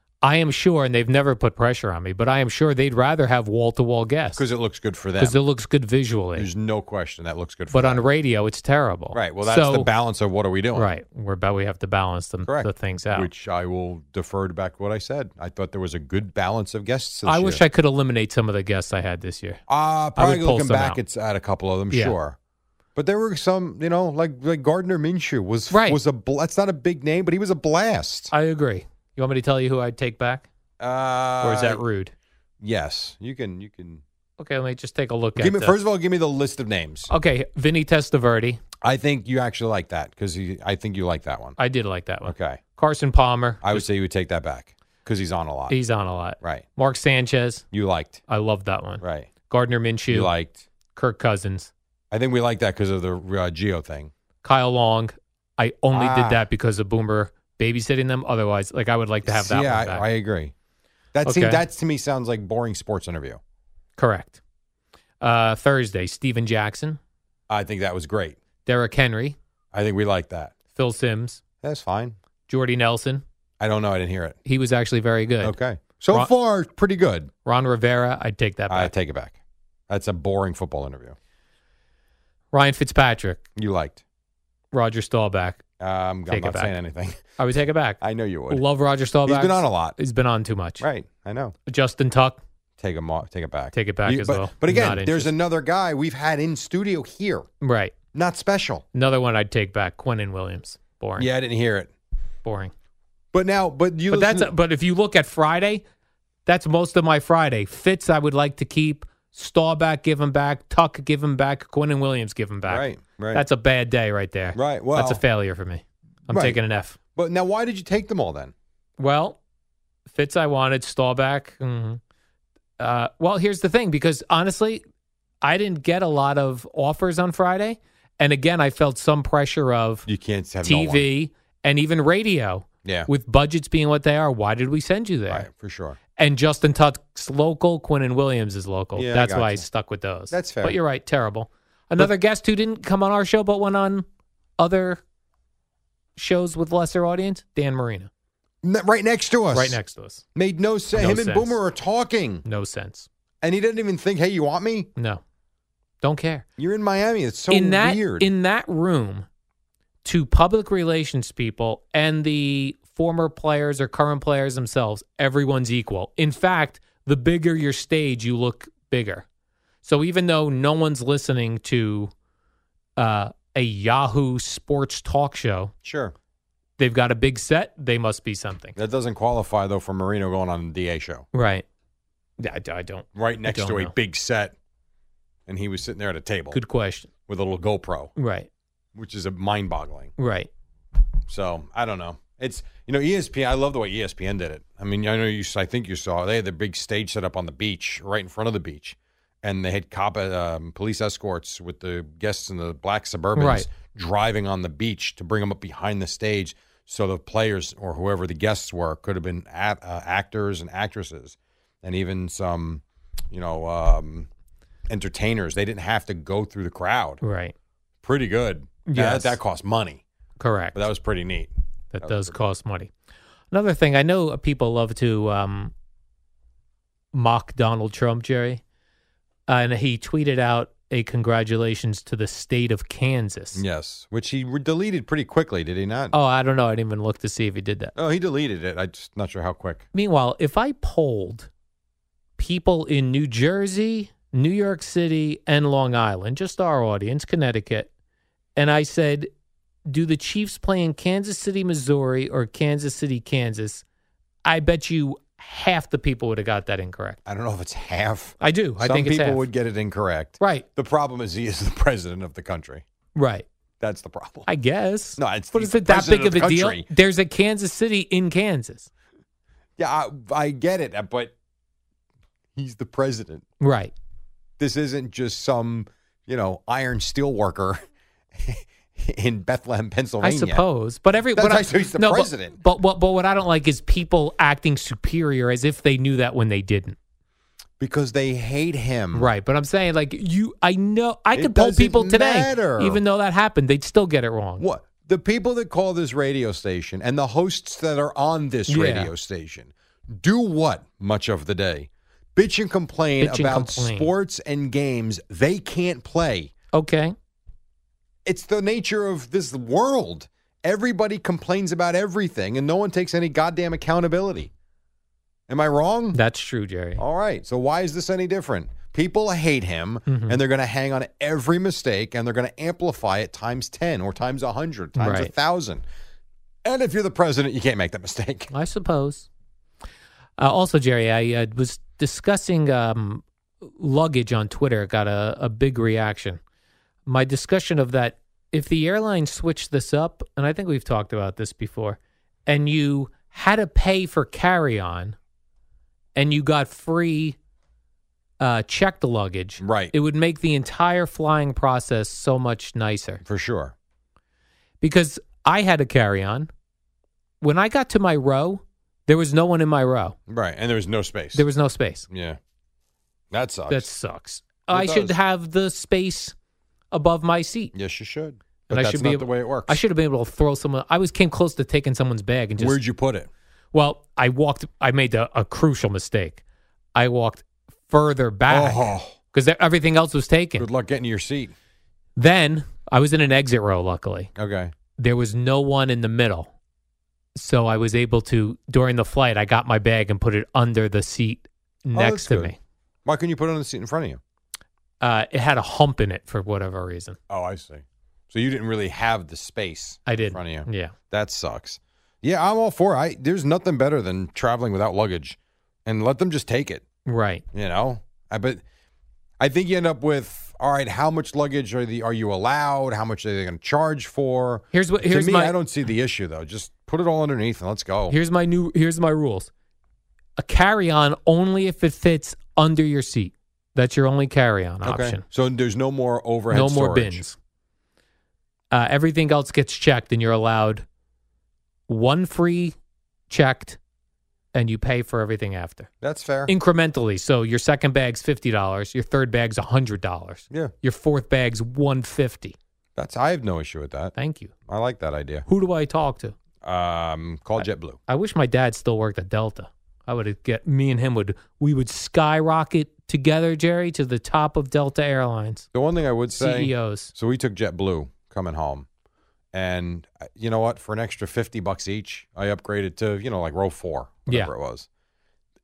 I am sure, and they've never put pressure on me, but I am sure they'd rather have wall to wall guests Because it looks good for them. because it looks good visually. There's no question that looks good for But them. on radio, it's terrible. Right. Well, that's So- the balance of what are we doing? Right. We're about we have to balance them Correct. the things out. Which I will defer to back to what I said. I thought there was a good balance of guests. This I wish year. I could eliminate some of the guests I had this year. Uh, probably would pull looking some back, out. it's at a couple of them, Yeah. sure. But there were some, you know, like like Gardner Minshew was Right. was a bl- that's not a big name, but he was a blast. I agree. You want me to tell you who I'd take back? Uh, Or is that rude? Yes, you can you can Okay, let me just take a look at give me the- first of all give me the list of names. Okay, Vinny Testaverde. I think you actually like that because I think you like that one. I did like that one. Okay, Carson Palmer. I would say you would take that back because he's on a lot. He's on a lot. Uh, right, Mark Sanchez. you liked I love that one. right, Gardner Minshew. you liked. Kirk Cousins. I think we like that because of the uh, Geo thing. Kyle Long. I only Ah. did that because of Boomer babysitting them. Otherwise, like I would like to have that yeah, one back. I, I agree. That seem- Okay. that to me sounds like boring sports interview. Correct. Uh, Thursday, Steven Jackson, I think that was great. Derek Henry, I think we like that. Phil Sims, That's fine. Jordy Nelson. I don't know. I didn't hear it. He was actually very good. Okay. So Ron- far, pretty good. Ron Rivera, I'd take that I back. take it back. That's a boring football interview. Ryan Fitzpatrick, You liked. Roger Staubach. Um, I'm Take it not back. saying anything. I would take it back. I know you would. Love Roger Staubach. He's been on a lot. He's been on too much. Right. I know. Justin Tuck. Take him off. Take it back. Take it back You- as but, well. But again, Not there's interested. another guy we've had in studio here. Right. Not special. Another one I'd take back. Quentin Williams. Boring. Yeah, I didn't hear it. Boring. But now, but you. But listen that's but if you look at Friday, that's most of my Friday. Fitz, I would like to keep. Staubach, give him back. Tuck, give him back. Quinn and Williams, give him back. Right, right. That's a bad day right there. Right, that's well- a failure for me. I'm Right. taking an F. but now, why did you take them all then? Well, Fitz, I wanted Staubach. mhm. Uh, well, here's the thing, because honestly, I didn't get a lot of offers on Friday, and again, I felt some pressure of You can't have no one. TV and even radio. Yeah. With budgets being what they are, why did we send you there? Right, for sure. and Justin Tuck's local, Quinn and Williams is local. Yeah, I That's got why you. I stuck with those. That's fair. But you're right, terrible. Another guest who didn't come on our show but went on other shows with lesser audience, Dan Marino, Ne- right next to us. right next to us. Made no sense. No Him and sense. Boomer are talking, No sense. and he didn't even think, "Hey, you want me? No. Don't care. You're in Miami. It's so in that weird." in that room to public relations people and the former players or current players themselves everyone's equal in fact the bigger your stage you look bigger so even though no one's listening to uh, a yahoo sports talk show sure, they've got a big set they must be something that doesn't qualify though for Marino going on the DA show. right Yeah, i, I don't Right I next don't to a know. big set, and he was sitting there at a table good question with a little GoPro, right which is a mind-boggling. right So I don't know. It's you know E ESPN. I love the way ESPN did it. I mean, I know you. I think you saw they had the big stage set up on the beach, right in front of the beach, and they had cop um, police escorts with the guests in the black Suburbans Right. driving on the beach to bring them up behind the stage, so the players or whoever the guests were could have been at, uh, actors and actresses, and even some, you know, um, entertainers. They didn't have to go through the crowd. Right. Pretty good. Yeah, Yes. that, that cost money, Correct. but that was pretty neat. that That was does cost money. Another thing, I know uh, people love to um, mock Donald Trump, Jerry, and he tweeted out a congratulations to the state of Kansas. Yes, which he re- deleted pretty quickly, did he not? Oh, I don't know. I didn't even look to see if he did that. Oh, he deleted it. I'm just not sure how quick. Meanwhile, if I polled people in New Jersey, New York City, and Long Island, just our audience, Connecticut, and I said, do the Chiefs play in Kansas City, Missouri, or Kansas City, Kansas? I bet you half the people would have got that incorrect. I don't know if it's half. I do. I Some think it's people half. would get it incorrect. Right, The problem is he is the president of the country. right. That's the problem. I guess. No, it's but the is it that president big of of a the deal? country. There's a Kansas City in Kansas. yeah, I, I get it, uh, but he's the president. Right. This isn't just some, you know, iron steel worker in Bethlehem, I Pennsylvania. suppose, but every That's what why I- he's the but- president. But, what but what I don't like is people acting superior as if they knew that when they didn't. Because they hate him. Right, but I'm saying like you, I know I Mm. It could poll doesn't people today, matter. even though that happened, they'd still get it wrong. What the people that call this radio station and the hosts that are on this Yeah. radio station do what much of the day? Bitch and complain Bitch and about complain. sports and games they can't play. Okay, It's the nature of this world. Everybody complains about everything and no one takes any goddamn accountability. Am I wrong? that's true, Jerry. All right. So why is this any different? People hate him Mm-hmm. and they're going to hang on every mistake and they're going to amplify it times 10 or times 100, times a Right. 1,000. And if you're the president, you can't make that mistake. I suppose. Uh, also, Jerry, I uh, was discussing um, luggage on Twitter. It Got a, a big reaction. My discussion of that, if the airline switched this up, and I think we've talked about this before, and you had to pay for carry on and you got free uh, checked luggage, Right. it would make the entire flying process so much nicer For sure. because I had a carry on. When I got to my row, there was no one in my row. Right. And there's no space. There was no space. yeah. That sucks. That sucks. It I should does. have the space above my seat. yes, you should. And But I that's should be not able- the way it works. I should have been able to throw someone. I was came close to taking someone's bag and just. Where'd you put it? well, I walked. I made a, a crucial mistake. I walked further back Oh, because everything else was taken. good luck getting to your seat. Then I was in an exit row. Luckily, Okay. there was no one in the middle. So I was able to during the flight I got my bag and put it under the seat next Oh, that's to good. me. Why couldn't you put it on the seat in front of you? Uh, it had a hump in it for whatever reason. Oh, I see. So you didn't really have the space I did. in front of you. Yeah. That sucks. Yeah, I'm all for it. I there's nothing better than traveling without luggage and let them just take it, Right. you know? I but I think you end up with all right, how much luggage are the are you allowed? How much are they going to charge for? Here's what here's to me, my I don't see the issue though. Just put it all underneath and let's go. here's my new here's my rules. A carry on only if it fits under your seat. That's your only carry on option. So there's no more overhead No more storage. bins. Uh, everything else gets checked, and you're allowed one free checked, and you pay for everything after. That's fair. incrementally. So your second bag's fifty dollars, your third bag's hundred dollars, yeah. your fourth bag's one fifty. That's I have no issue with that. Thank you. I like that idea. Who do I talk to? Um call JetBlue. I wish my dad still worked at Delta. I would get me and him would we would skyrocket together, Jerry, to the top of Delta Airlines E The one thing I would say CEOs. So we took JetBlue coming home, and uh, you know what? For an extra fifty bucks each, I upgraded to you know like row four, whatever it was.